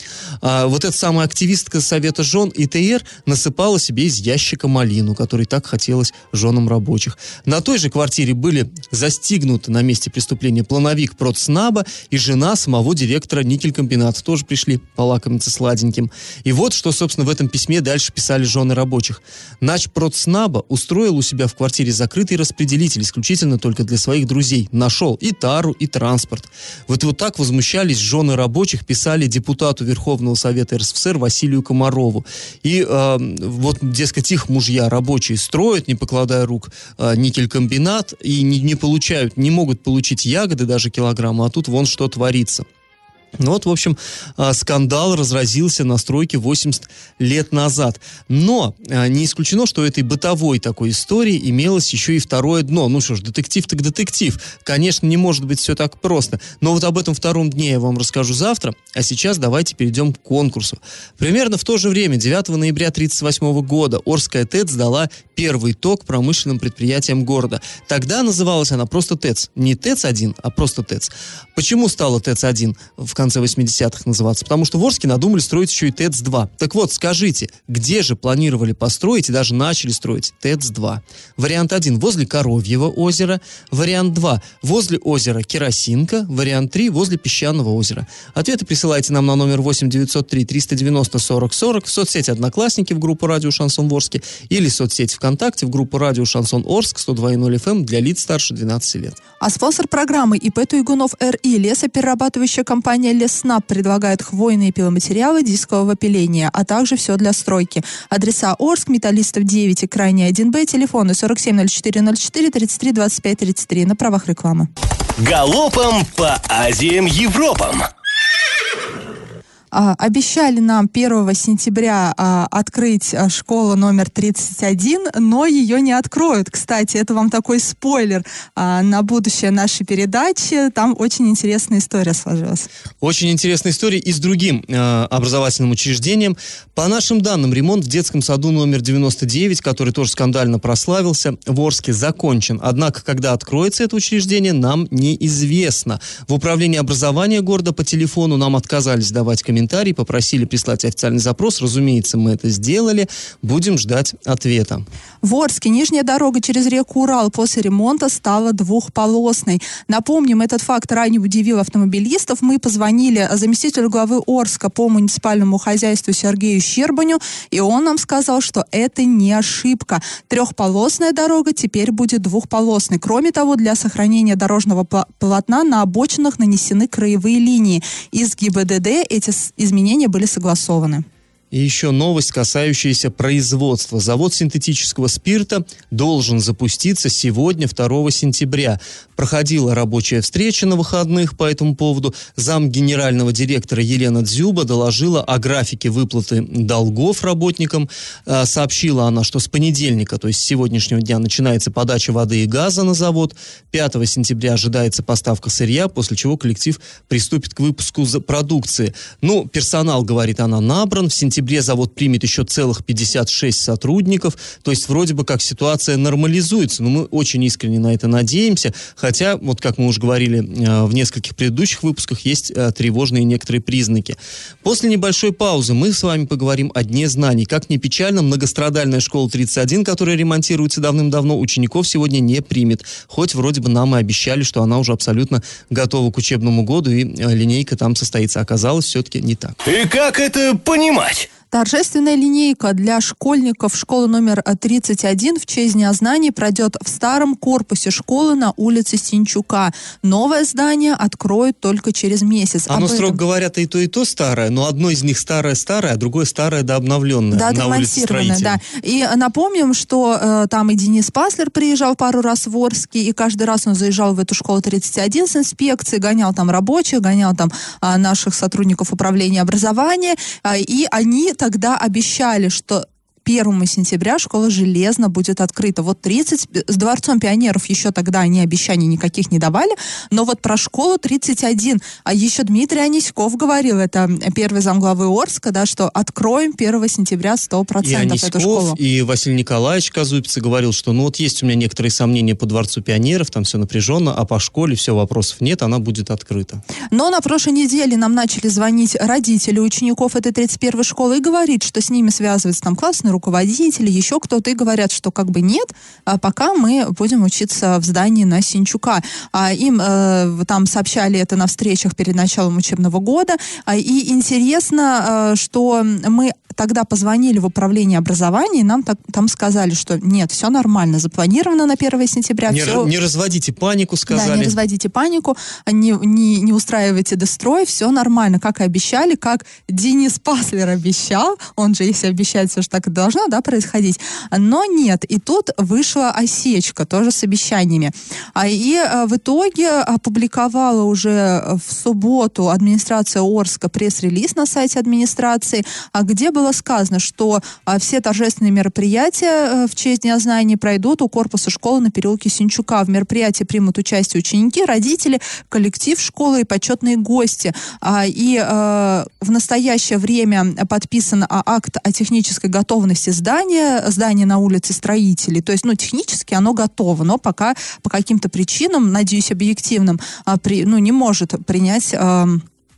А, вот эта самая активистка Советского совета жен ИТР насыпала себе из ящика малину, который так хотелось женам рабочих. На той же квартире были застигнуты на месте преступления плановик Продснаба и жена самого директора никелькомбината. Тоже пришли полакомиться сладеньким. И вот что, собственно, в этом письме дальше писали жены рабочих. Нач Продснаба устроил у себя в квартире закрытый распределитель исключительно только для своих друзей. Нашел и тару, и транспорт. Вот вот так возмущались жены рабочих, писали депутату Верховного Совета РСФСР Василию Комарову. И э, вот, дескать, их мужья рабочие строят, не покладая рук, э, никелькомбинат, и не, не получают, не могут получить ягоды даже килограмма, а тут вон что творится. Ну вот, в общем, а, скандал разразился на стройке 80 лет назад. Но а, не исключено, что этой бытовой такой истории имелось еще и второе дно. Ну что ж, детектив так детектив. Конечно, не может быть все так просто. Но вот об этом втором дне я вам расскажу завтра. А сейчас давайте перейдем к конкурсу. Примерно в то же время, 9 ноября 1938 года, Орская ТЭЦ сдала первый ток промышленным предприятиям города. Тогда называлась она просто ТЭЦ. Не ТЭЦ-1, а просто ТЭЦ. Почему стала ТЭЦ-1 в конце 80-х называться? Потому что в Орске надумали строить еще и ТЭЦ-2. Так вот, скажите, где же планировали построить и даже начали строить ТЭЦ-2? Вариант 1 возле Коровьего озера. Вариант 2 возле озера Керосинка. Вариант 3 возле Песчаного озера. Ответы присылайте нам на номер 8 903 390 40 40 в соцсети «Одноклассники» в группу «Радио Шансон Ворске» или соцсети ВКонтакте в группу «Радио Шансон Орск» 102.0 FM для лиц старше 12 лет. А спонсор программы ИП Туйгунов РИ лесоперерабатывающая компания Леснаб предлагает хвойные пиломатериалы дискового пиления, а также все для стройки. Адреса Орск, Металлистов 9 и Крайний 1Б, телефоны 470404 33 25 33 на правах рекламы. Галопом по Азиям Европам! А, обещали нам 1 сентября а, открыть а, школу номер 31, но ее не откроют. Кстати, это вам такой спойлер на будущее нашей передачи. Там очень интересная история сложилась. Очень интересная история и с другим образовательным учреждением. По нашим данным, ремонт в детском саду номер 99, который тоже скандально прославился, в Орске закончен. Однако, когда откроется это учреждение, нам неизвестно. В управлении образования города по телефону нам отказались давать комментарии, попросили прислать официальный запрос. Разумеется, мы это сделали. Будем ждать ответа. В Орске нижняя дорога через реку Урал после ремонта стала двухполосной. Напомним, этот факт ранее удивил автомобилистов. Мы позвонили заместителю главы Орска по муниципальному хозяйству Сергею Щербаню, и он нам сказал, что это не ошибка. Трехполосная дорога теперь будет двухполосной. Кроме того, для сохранения дорожного полотна на обочинах нанесены краевые линии. Из ГИБДД эти изменения были согласованы. И еще новость, касающаяся производства. Завод синтетического спирта должен запуститься сегодня, 2 сентября. Проходила рабочая встреча на выходных по этому поводу. Зам генерального директора Елена Дзюба доложила о графике выплаты долгов работникам. А, Сообщила она, что с понедельника, то есть с сегодняшнего дня, начинается подача воды и газа на завод. 5 сентября ожидается поставка сырья, после чего коллектив приступит к выпуску продукции. Ну, персонал, говорит она, набран. В сентябре завод примет еще целых 56 сотрудников. То есть вроде бы как ситуация нормализуется. Но мы очень искренне на это надеемся. Хотя, вот как мы уже говорили э, в нескольких предыдущих выпусках, есть э, тревожные некоторые признаки. После небольшой паузы мы с вами поговорим о Дне знаний. Как ни печально, многострадальная школа 31, которая ремонтируется давным-давно, учеников сегодня не примет. Хоть вроде бы нам и обещали, что она уже абсолютно готова к учебному году, и э, линейка там состоится. Оказалось, все-таки не так. И как это понимать? Торжественная линейка для школьников школы номер э, 31 в честь Дня знаний пройдет в старом корпусе школы на улице Синчука. Новое здание откроют только через месяц. Оно, Об этом- строго говоря-то, и то, и то старое, но одно из них старое-старое, а другое старое да обновленное Да, на улице отремонтированное, да. Строителей. И э, напомним, что э, там и Денис Паслер приезжал пару раз в Орске, и каждый раз он заезжал в эту школу 31 с инспекцией, гонял там рабочих, гонял там а, наших сотрудников управления образования, а, и они тогда обещали, что 1 сентября школа железно будет открыта. Вот 30 с Дворцом пионеров еще тогда они обещаний никаких не давали, но вот про школу 31. А еще Дмитрий Аниськов говорил, это первый замглавы Орска, да, что откроем 1 сентября 100% И эту школу. Аниськов, и Василий Николаевич Казупица говорил, что ну вот есть у меня некоторые сомнения по Дворцу пионеров, там все напряженно, а по школе все, вопросов нет, она будет открыта. Но на прошлой неделе нам начали звонить родители учеников этой 31 школы и говорить, что с ними связываются там классные руководители, еще кто-то, и говорят, что как бы нет, а пока мы будем учиться в здании на Синчука. А им э, там сообщали это на встречах перед началом учебного года. А, и интересно, э, что мы тогда позвонили в управление образования, и нам так, там сказали, что нет, все нормально, запланировано на 1 сентября. не, р- не разводите панику, да, сказали. не разводите панику, не, не, не устраивайте дестрой, все нормально, как и обещали, как Денис Паслер обещал, он же, если обещает, все же так и должно, да, происходить, но нет, и тут вышла осечка, тоже с обещаниями. А, и э, в итоге опубликовала уже в субботу администрация Орска пресс-релиз на сайте администрации, а где было сказано, что а, все торжественные мероприятия э, в честь Дня знаний пройдут у корпуса школы на переулке Синчука. В мероприятии примут участие ученики, родители, коллектив школы и почетные гости. А, И э, в настоящее время подписан а, акт о технической готовности здания, здание на улице строителей. То есть, ну, технически оно готово, но пока по каким-то причинам, надеюсь, объективным, а, при, ну, не может принять... эм,